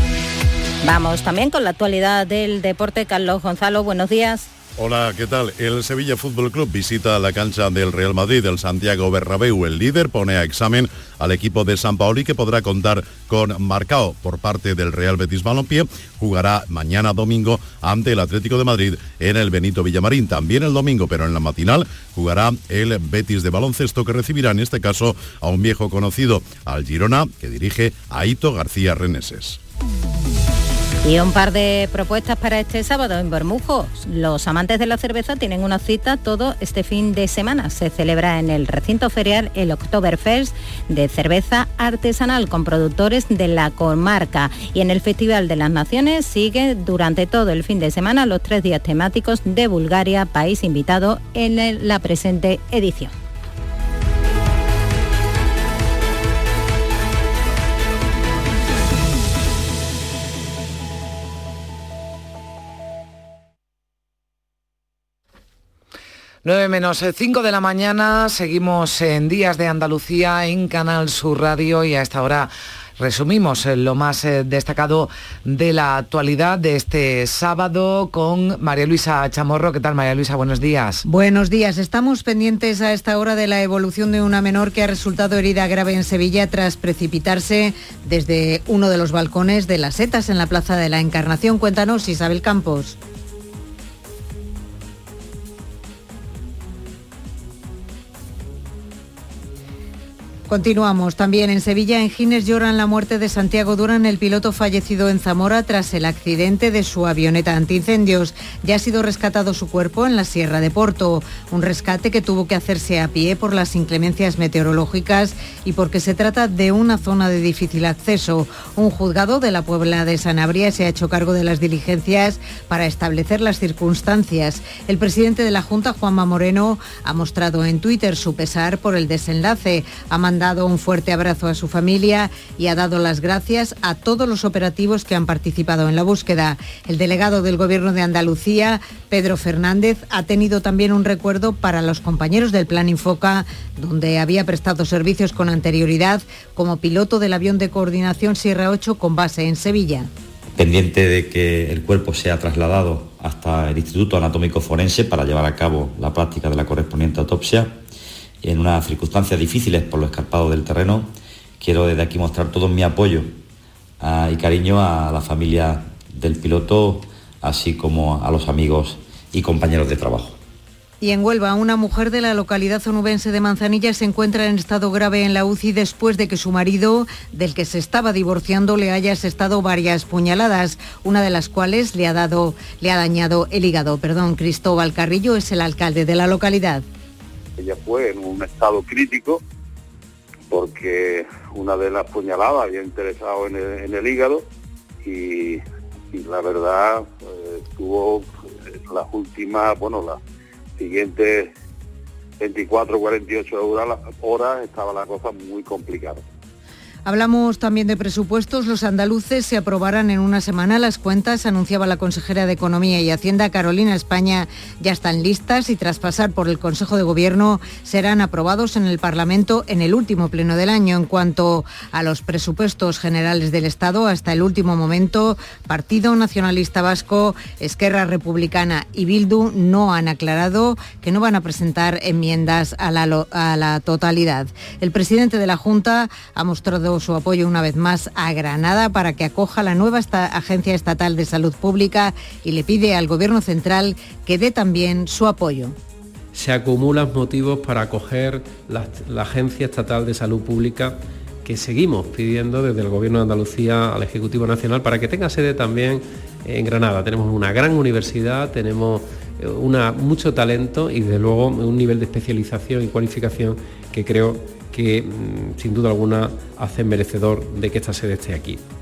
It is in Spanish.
Vamos también con la actualidad del deporte. Carlos Gonzalo, buenos días. Hola, ¿qué tal? El Sevilla Fútbol Club visita la cancha del Real Madrid, el Santiago Bernabéu. El líder pone a examen al equipo de San Paoli que podrá contar con Marcao por parte del Real Betis Balompié. Jugará mañana domingo ante el Atlético de Madrid en el Benito Villamarín. También el domingo, pero en la matinal, jugará el Betis de baloncesto que recibirá en este caso a un viejo conocido, al Girona, que dirige Aito García Reneses. Y un par de propuestas para este sábado en Bermujos. Los amantes de la cerveza tienen una cita todo este fin de semana. Se celebra en el recinto ferial el Oktoberfest de cerveza artesanal con productores de la comarca. Y en el Festival de las Naciones sigue durante todo el fin de semana los tres días temáticos de Bulgaria, país invitado en la presente edición. 9 menos 5 de la mañana, seguimos en Días de Andalucía en Canal Sur Radio y a esta hora resumimos eh, lo más eh, destacado de la actualidad de este sábado con María Luisa Chamorro. ¿Qué tal María Luisa? Buenos días. Buenos días. Estamos pendientes a esta hora de la evolución de una menor que ha resultado herida grave en Sevilla tras precipitarse desde uno de los balcones de las setas en la Plaza de la Encarnación. Cuéntanos, Isabel Campos. Continuamos también en Sevilla. En Gines lloran la muerte de Santiago Durán, el piloto fallecido en Zamora tras el accidente de su avioneta antiincendios. Ya ha sido rescatado su cuerpo en la Sierra de Porto, un rescate que tuvo que hacerse a pie por las inclemencias meteorológicas y porque se trata de una zona de difícil acceso. Un juzgado de la Puebla de Sanabria se ha hecho cargo de las diligencias para establecer las circunstancias. El presidente de la Junta, Juanma Moreno, ha mostrado en Twitter su pesar por el desenlace. Ha dado un fuerte abrazo a su familia y ha dado las gracias a todos los operativos que han participado en la búsqueda. El delegado del Gobierno de Andalucía, Pedro Fernández, ha tenido también un recuerdo para los compañeros del Plan Infoca, donde había prestado servicios con anterioridad como piloto del avión de coordinación Sierra 8 con base en Sevilla pendiente de que el cuerpo sea trasladado hasta el Instituto Anatómico Forense para llevar a cabo la práctica de la correspondiente autopsia en unas circunstancias difíciles por lo escarpado del terreno. Quiero desde aquí mostrar todo mi apoyo ah, y cariño a la familia del piloto, así como a los amigos y compañeros de trabajo. Y en Huelva, una mujer de la localidad onubense de Manzanilla se encuentra en estado grave en la UCI después de que su marido, del que se estaba divorciando, le haya asestado varias puñaladas, una de las cuales le ha, dado, le ha dañado el hígado. Perdón, Cristóbal Carrillo es el alcalde de la localidad. Ella fue en un estado crítico porque una de las puñaladas había interesado en el, hígado y, la verdad eh, tuvo las últimas, bueno, las siguientes 24, 48 horas, horas estaba la cosa muy complicada. Hablamos también de presupuestos. Los andaluces se aprobarán en una semana las cuentas, anunciaba la consejera de Economía y Hacienda Carolina España. Ya están listas y tras pasar por el Consejo de Gobierno serán aprobados en el Parlamento en el último pleno del año. En cuanto a los presupuestos generales del Estado, hasta el último momento, Partido Nacionalista Vasco, Esquerra Republicana y Bildu no han aclarado que no van a presentar enmiendas a la, totalidad. El presidente de la Junta ha mostrado su apoyo una vez más a Granada para que acoja la nueva Agencia Estatal de Salud Pública y le pide al Gobierno Central que dé también su apoyo se acumulan motivos para acoger la, Agencia Estatal de Salud Pública que seguimos pidiendo desde el Gobierno de Andalucía al Ejecutivo Nacional para que tenga sede también en Granada. Tenemos una gran universidad, tenemos eh, mucho talento y desde luego un nivel de especialización y cualificación que creo que mm, sin duda alguna hacen merecedor de que esta sede esté aquí.